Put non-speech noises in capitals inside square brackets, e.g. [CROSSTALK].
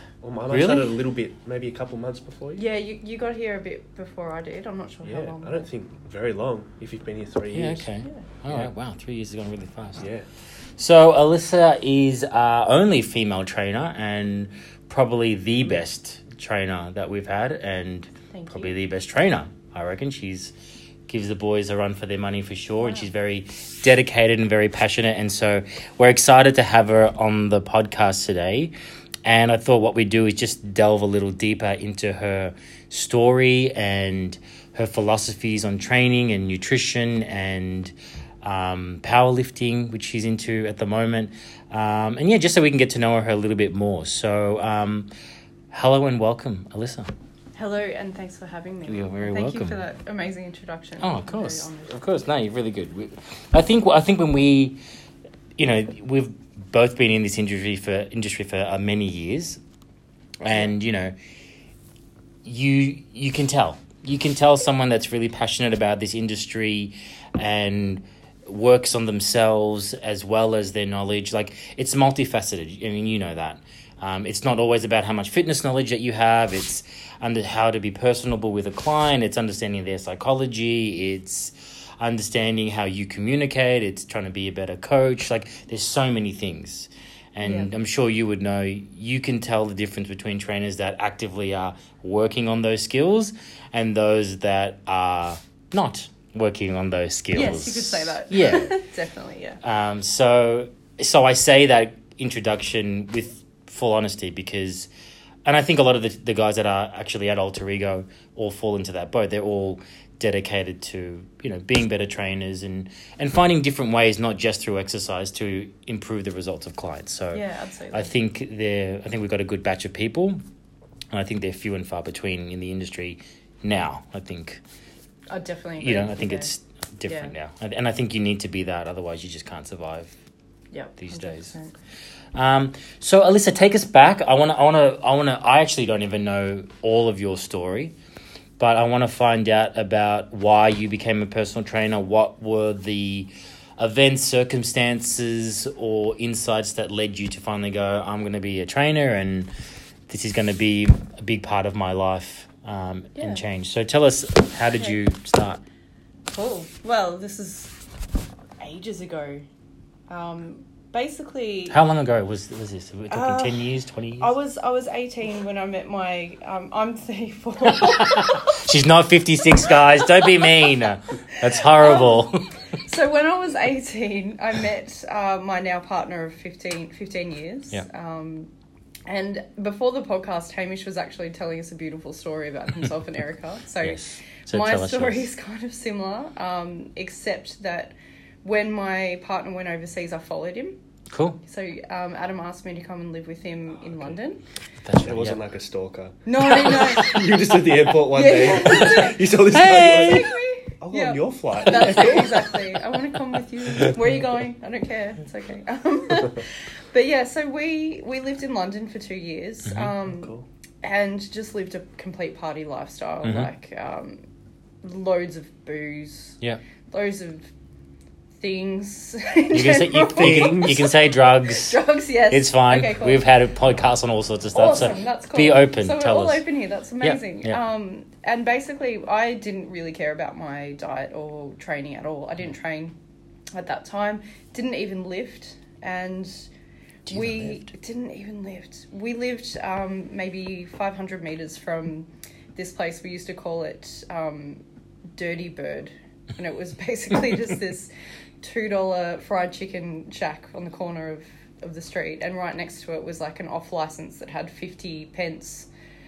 Well, I might Really? have started a little bit, maybe a couple months before you. Yeah, you, you got here a bit before I did. I'm not sure how long. I don't think very long. If you've been here three Yeah. years. Okay. Yeah. All Yeah. right. Wow. Three years has gone really fast. Yeah. So Alyssa is our only female trainer and probably the best trainer that we've had, and Thank probably you. the best trainer. I reckon she's gives the boys a run for their money for sure, and Wow. she's very dedicated and very passionate. And so we're excited to have her on the podcast today. And I thought what we do is just delve a little deeper into her story and her philosophies on training and nutrition and um, powerlifting, which she's into at the moment. Um, and yeah, just so we can get to know her a little bit more. So, um, hello and welcome, Alyssa. Hello, and thanks for having me. You're very Thank welcome. you for that amazing introduction. Oh, I'm of very course, honoured. of course. No, you're really good. We, I think. I think when we, you know, we've both been in this industry for industry for uh, many years, and you know, you you can tell. You can tell someone that's really passionate about this industry, and works on themselves as well as their knowledge. Like it's multifaceted. I mean, you know that. Um, it's not always about how much fitness knowledge that you have. It's under how to be personable with a client. It's understanding their psychology. It's understanding how you communicate. It's trying to be a better coach. Like there's so many things. And Yeah. I'm sure you would know, you can tell the difference between trainers that actively are working on those skills and those that are not working on those skills. Yes, you could say that. Yeah. [LAUGHS] [LAUGHS] Definitely, yeah. um, so, so I say that introduction with full honesty because, and I think a lot of the, the guys that are actually at Alter Ego all fall into that boat. They're all dedicated to you know being better trainers and and finding different ways, not just through exercise, to improve the results of clients. So Yeah, absolutely. I think they're. I think we've got a good batch of people, and I think they're few and far between in the industry now. I think I definitely agree. you know. I think Yeah. it's different now, And- and I think you need to be that. Otherwise, you just can't survive. Yep, these 100%. Um, so Alyssa, take us back. I want to. I want to. I want to. I actually don't even know all of your story, but I want to find out about why you became a personal trainer. What were the events, circumstances, or insights that led you to finally go? I'm going to be a trainer, and this is going to be a big part of my life um, Yeah. and change. So tell us, how did Okay. you start? Cool. Well, this is ages ago. Um, basically, How long ago was was this? Are we talking Uh, ten years, twenty years? I was I was 18 when I met my. Um, I'm 34. [LAUGHS] She's not 56, guys. Don't be mean. That's horrible. [LAUGHS] So when I was 18, I met uh, my now partner of 15, 15 years. Yeah. Um, and before the podcast, Hamish was actually telling us a beautiful story about himself and [LAUGHS] Erica. So Yes. So my tell us story yours. is kind of similar, um, except that when my partner went overseas, I followed him. [LAUGHS] Cool. So um, Adam asked me to come and live with him Oh, in London. That's It right, wasn't yeah. like a stalker. No, [LAUGHS] no, no. you were just at the airport one Yeah. day. [LAUGHS] you saw this guy. Hey! you're like, Exactly. Oh, Yeah. on your flight. [LAUGHS] That's it, exactly. I want to come with you. Where are you going? I don't care. It's okay. [LAUGHS] Um, but yeah, so we we lived in London for two years, um, Mm-hmm. Cool. and just lived a complete party lifestyle, Mm-hmm. like um, loads of booze, Yeah. loads of things. [LAUGHS] You can, say, you, you can, you can say drugs. drugs. Yes, It's fine. Okay, cool. We've had a podcast on all sorts of stuff. Awesome, So that's cool. be open. So we're tell all us. open here. That's amazing. yeah. Um, and basically, I didn't really care about my diet or training at all. I didn't train at that time. Didn't even lift, and Do you we even lift? didn't even lift. We lived um, maybe 500 meters from this place. We used to call it um, Dirty Bird, and it was [LAUGHS] basically just this two dollar fried chicken shack on the corner of, of the street, and right next to it was like an off license that had fifty pence